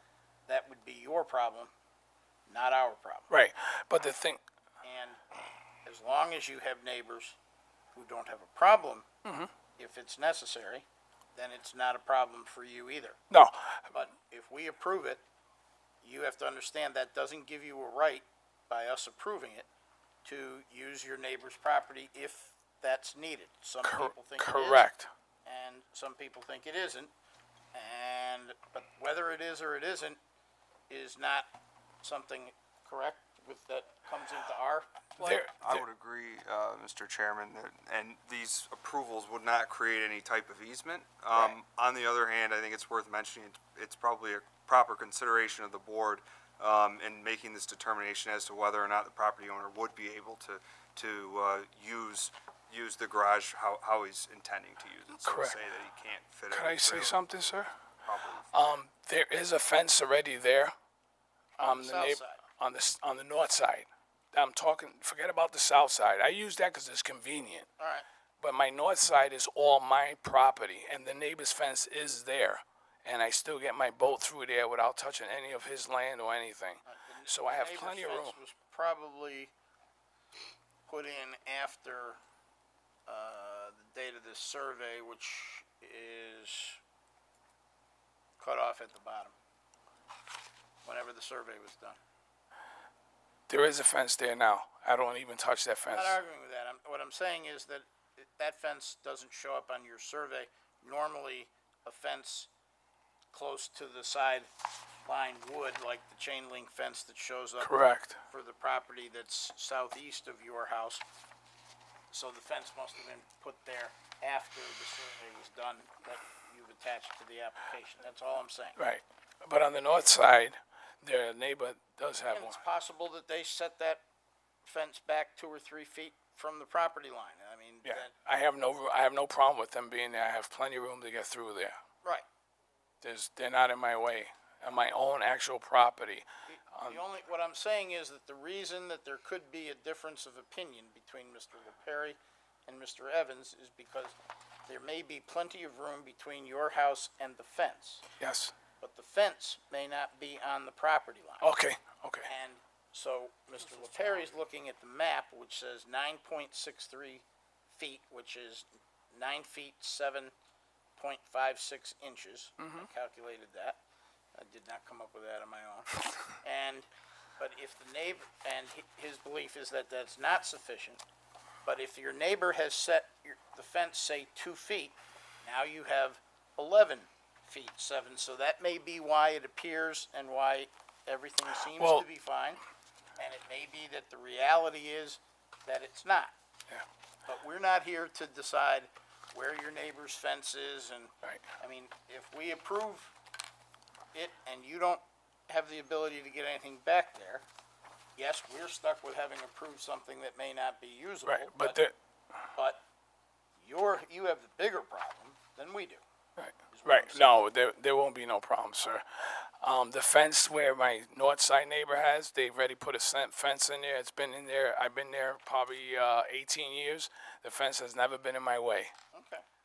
that would be your problem, not our problem. Right, but the thing, And as long as you have neighbors who don't have a problem, Mm-hmm. if it's necessary, then it's not a problem for you either. no, But if we approve it, you have to understand that doesn't give you a right by us approving it to use your neighbor's property if that's needed. Some cor- people think it is. correct. And some people think it isn't. And, but whether it is or it isn't is not something correct with, that comes into our play. There, I would agree, uh, Mr. Chairman, that, and these approvals would not create any type of easement. Um, on the other hand, I think it's worth mentioning, it's- it's probably a proper consideration of the board, um, in making this determination as to whether or not the property owner would be able to, to, uh, use, use the garage how, how he's intending to use it. So to Correct. say that he can't fit it. can I say something, sir? something? Um, there is a fence already there. On the the south neigh- side. On the, s- on the north side. I'm talking, forget about the south side. I use that because it's convenient. All right, But my north side is all my property, and the neighbor's fence is there. And I still get my boat through there without touching any of his land or anything. So I have neighbor's plenty of fence room. Was probably put in after, uh, the date of this survey, which is cut off at the bottom. Whenever the survey was done. There is a fence there now. I don't even touch that fence. Not arguing with that. I'm, what I'm saying is that it- that fence doesn't show up on your survey. Normally, a fence close to the side line would, like the chain link fence that shows up Correct. for the property that's southeast of your house. So the fence must have been put there after the survey was done that you've attached to the application. That's all I'm saying. Right. But on the north side, their neighbor does have And one. it's possible that they set that fence back two or three feet from the property line. I mean, Yeah. that, I have no, ro- I have no problem with them being there. I have plenty of room to get through there. right. There's, they're not in my way. On my own actual property. The only, what I'm saying is that the reason that there could be a difference of opinion between Mr. LaPerry and Mr. Evans is because there may be plenty of room between your house and the fence, Yes. but the fence may not be on the property line. Okay, okay. And so Mr. LaPerry's looking at the map, which says nine point six three feet, which is nine feet, seven point five six inches. I calculated that. I did not come up with that on my own. And, but if the neighbor, and hi- his belief is that that's not sufficient, but if your neighbor has set your, the fence, say, two feet, now you have eleven feet, seven, so that may be why it appears and why everything seems Well- to be fine. And it may be that the reality is that it's not. Yeah. But we're not here to decide where your neighbor's fence is and, Right. I mean, if we approve it and you don't have the ability to get anything back there, yes, we're stuck with having approved something that may not be usable. Right, but there, But you're, you have the bigger problem than we do. Right. what Right. I'm No, there, there won't be no problem, sir. Um, the fence where my north side neighbor has, they've already put a sen- fence in there. It's been in there. I've been there probably uh, 18 years. The fence has never been in my way. Okay.